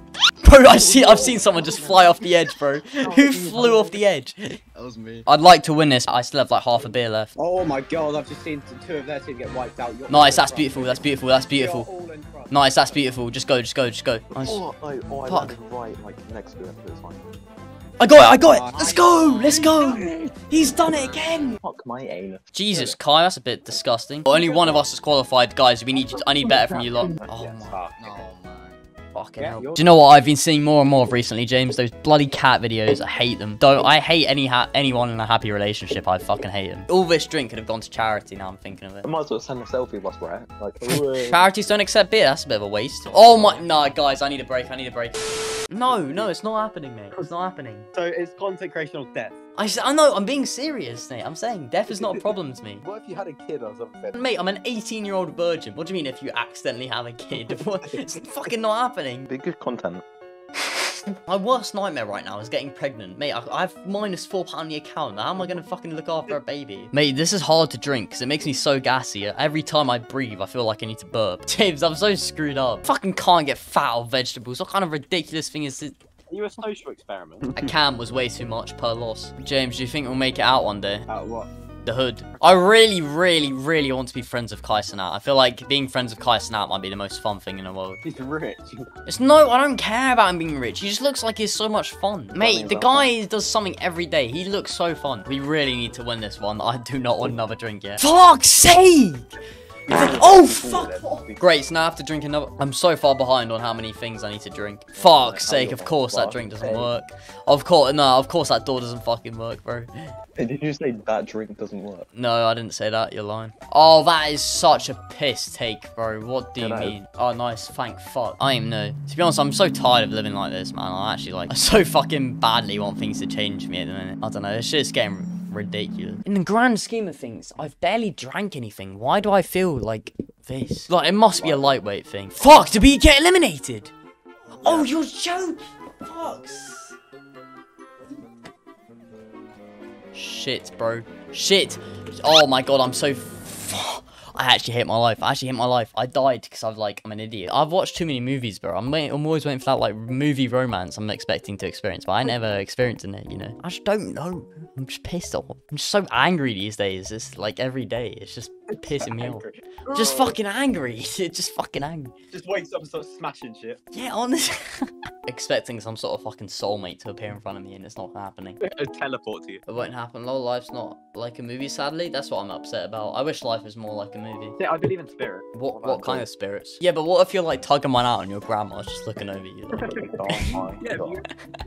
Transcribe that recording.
Bro, I see, I've seen someone just fly off the edge, bro. Who flew off the edge? That was me. I'd like to win this. I still have like half a beer left. Oh my god, I've just seen two of their team get wiped out. You're Nice, that's beautiful, that's beautiful, that's beautiful. all in front. Nice, that's beautiful. Just go, just go, just go. Oh, nice. Oh, oh I, oh, Fuck. right like next to it, it's fine. I got it, I got it. Let's go, let's go. He's done it again. Fuck my anus. Jesus, Kai, that's a bit disgusting. Only one of us is qualified, guys. We need you. I need better from you lot. Oh my fuck. No, man. Fucking Yeah, hell. Do you know what I've been seeing more and more of recently, James? Those bloody cat videos. I hate them. Don't. I hate any ha- anyone in a happy relationship. I fucking hate them. All this drink could have gone to charity. Now I'm thinking of it. I might as well send a selfie whilst we're at. Like. Charities don't accept beer. That's a bit of a waste. Oh my. No, guys, I need a break. I need a break. No, no, it's not happening, mate. It's not happening. So it's consecration of death. I know, I'm being serious, mate. I'm saying death is not a problem to me. what if you had a kid or something? Mate, I'm an 18 year old virgin. What do you mean if you accidentally have a kid? It's fucking not happening. Be good content. My worst nightmare right now is getting pregnant. Mate, I, I have minus four pound in the account. How am I gonna fucking look after a baby? Mate, this is hard to drink because it makes me so gassy. Every time I breathe, I feel like I need to burp. James, I'm so screwed up. Fucking can't get fat of vegetables. What kind of ridiculous thing is this? Are you a social experiment? A cam was way too much per loss. James, do you think we'll make it out one day? Out what? The hood. I really, really, really want to be friends with Kai Cenat. I feel like being friends with Kai Cenat might be the most fun thing in the world. He's rich. It's no, I don't care about him being rich. He just looks like he's so much fun. Mate, the guy does something every day. He looks so fun. We really need to win this one. I do not want another drink yet. Fuck's sake! Oh, fuck. Great, so now I have to drink another. I'm so far behind on how many things I need to drink. Fuck's sake, of course that drink doesn't work. Of course, no, of course that door doesn't fucking work, bro. Did you say that drink doesn't work? No, I didn't say that. You're lying. Oh, that is such a piss take, bro. What do you mean? Oh, nice. Thank fuck. I am know. To be honest, I'm so tired of living like this, man. I actually like. I so fucking badly want things to change me at the minute. I don't know. This shit's getting ridiculous. In the grand scheme of things, I've barely drank anything. Why do I feel like this? Like, it must be a lightweight thing. Fuck, did we get eliminated? Oh, you're joking. Fucks. Shit, bro. Shit. Oh my god, I'm so. F- I actually hate my life. I actually hate my life. I died because I've like I'm an idiot. I've watched too many movies, bro. I'm I'm always waiting for that like movie romance. I'm expecting to experience, but I never experienced it. You know. I just don't know. I'm just pissed off. I'm just so angry these days. It's like every day. It's just pissing me off. Oh. Just fucking angry. just fucking angry. Just wakes up and starts smashing shit. Yeah, honestly. expecting some sort of fucking soulmate to appear in front of me, and it's not happening. Teleport to you. It won't happen. Low life's not like a movie, sadly. That's what I'm upset about. I wish life was more like a movie. Yeah, I believe in spirit. What about what kind of spirits? Yeah, but what if you're like tugging one out and your grandma's just looking over you? like- Oh my Yeah, god.